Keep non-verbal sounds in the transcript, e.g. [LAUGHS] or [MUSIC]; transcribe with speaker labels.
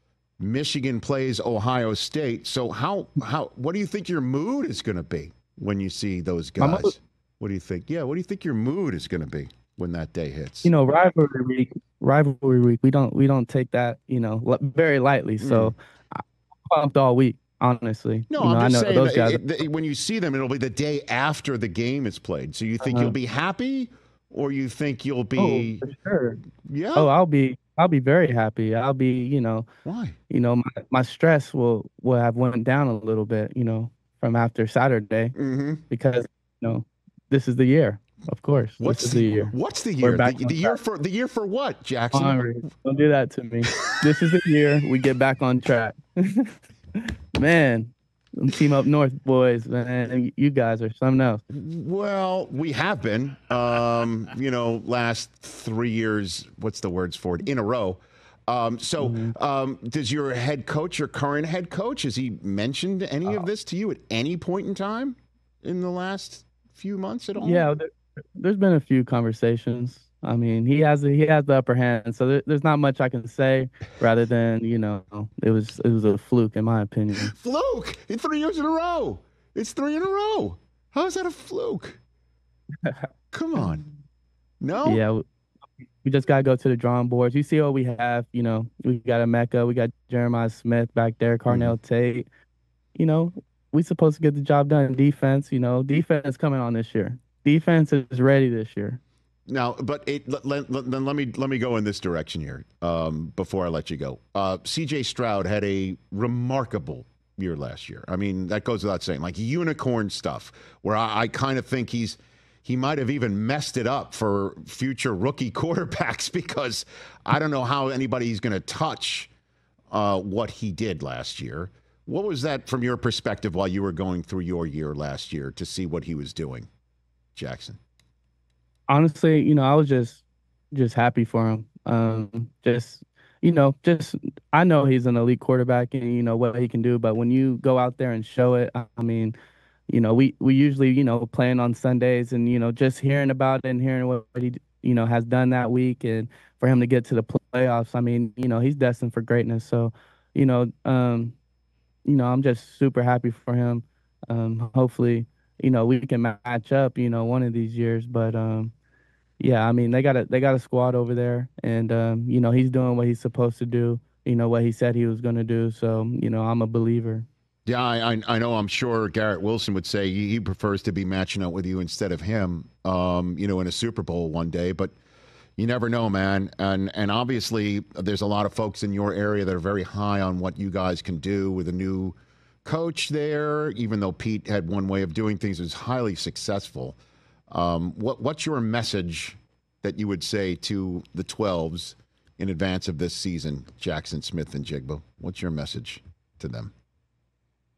Speaker 1: Michigan plays Ohio State. So how how what do you think your mood is going to be when you see those guys? What do you think? Yeah, what do you think your mood is going to be when that day hits?
Speaker 2: You know, rivalry week, rivalry week. We don't we don't take that you know very lightly. So mm. I'm pumped all week. Honestly,
Speaker 1: no,
Speaker 2: you
Speaker 1: I'm just saying those guys. It, when you see them, it'll be the day after the game is played. So you think uh-huh. you'll be happy, or you think you'll be?
Speaker 2: Oh, for sure.
Speaker 1: Yeah.
Speaker 2: Oh, I'll be I'll be very happy. I'll be, you know,
Speaker 1: why?
Speaker 2: You know, my, my stress will will have went down a little bit, you know, from after Saturday
Speaker 1: mm-hmm.
Speaker 2: because you know this is the year. Of course,
Speaker 1: what's the, the, year? What's the year? The, the year for the year for what, Jaxon?
Speaker 2: Don't do that to me. this is the year we get back on track. [LAUGHS] Man, Team Up North boys, man, you guys are something else.
Speaker 1: Well, we have been. Um, you know, last three years. What's the words for it? In a row. Um, so, mm-hmm. um, does your head coach, your current head coach, has he mentioned any of this to you at any point in time in the last few months at all?
Speaker 2: Yeah, there, has been a few conversations. I mean, he has he has the upper hand, so there, there's not much I can say rather than you know it was it was a fluke in my opinion. [LAUGHS]
Speaker 1: Fluke! In three years in a row, it's three in a row. How is that a fluke? [LAUGHS] Come on, no.
Speaker 2: Yeah, we just gotta go to the drawing boards. You see what we have. You know, we got Emeka. we got Jeremiah Smith back there, Carnell mm-hmm. Tate. You know, we supposed to get the job done. Defense, you know, defense coming on this year. Defense is ready this year.
Speaker 1: Now, but it, let, let, let, let, me let me go in this direction here um, before I let you go. Uh, C.J. Stroud had a remarkable year last year. I mean, that goes without saying, like unicorn stuff, where I, I kind of think he's he might have even messed it up for future rookie [LAUGHS] quarterbacks because I don't know how anybody's going to touch uh, what he did last year. What was that from your perspective while you were going through your year last year to see what he was doing, Jaxon?
Speaker 2: honestly, you know, I was just just happy for him. Um, just you know, just I know he's an elite quarterback and you know what he can do, but when you go out there and show it, I mean, you know, we we usually you know playing on Sundays and you know just hearing about it and hearing what he you know has done that week and for him to get to the playoffs, I mean, you know, he's destined for greatness. So, you know, um, you know, I'm just super happy for him. Um, hopefully, you know, we can match up, you know, one of these years. But um, yeah, I mean they got a they got a squad over there, and um, you know he's doing what he's supposed to do. You know what he said he was going to do. So you know I'm a believer.
Speaker 1: Yeah, I, I know. I'm sure Garrett Wilson would say he prefers to be matching up with you instead of him. Um, you know, in a Super Bowl one day, but you never know, man. And and obviously, there's a lot of folks in your area that are very high on what you guys can do with a new coach there. Even though Pete had one way of doing things, was highly successful. Um, what what's your message that you would say to the 12s in advance of this season, Jaxon, Smith-Njigba? What's your message to them?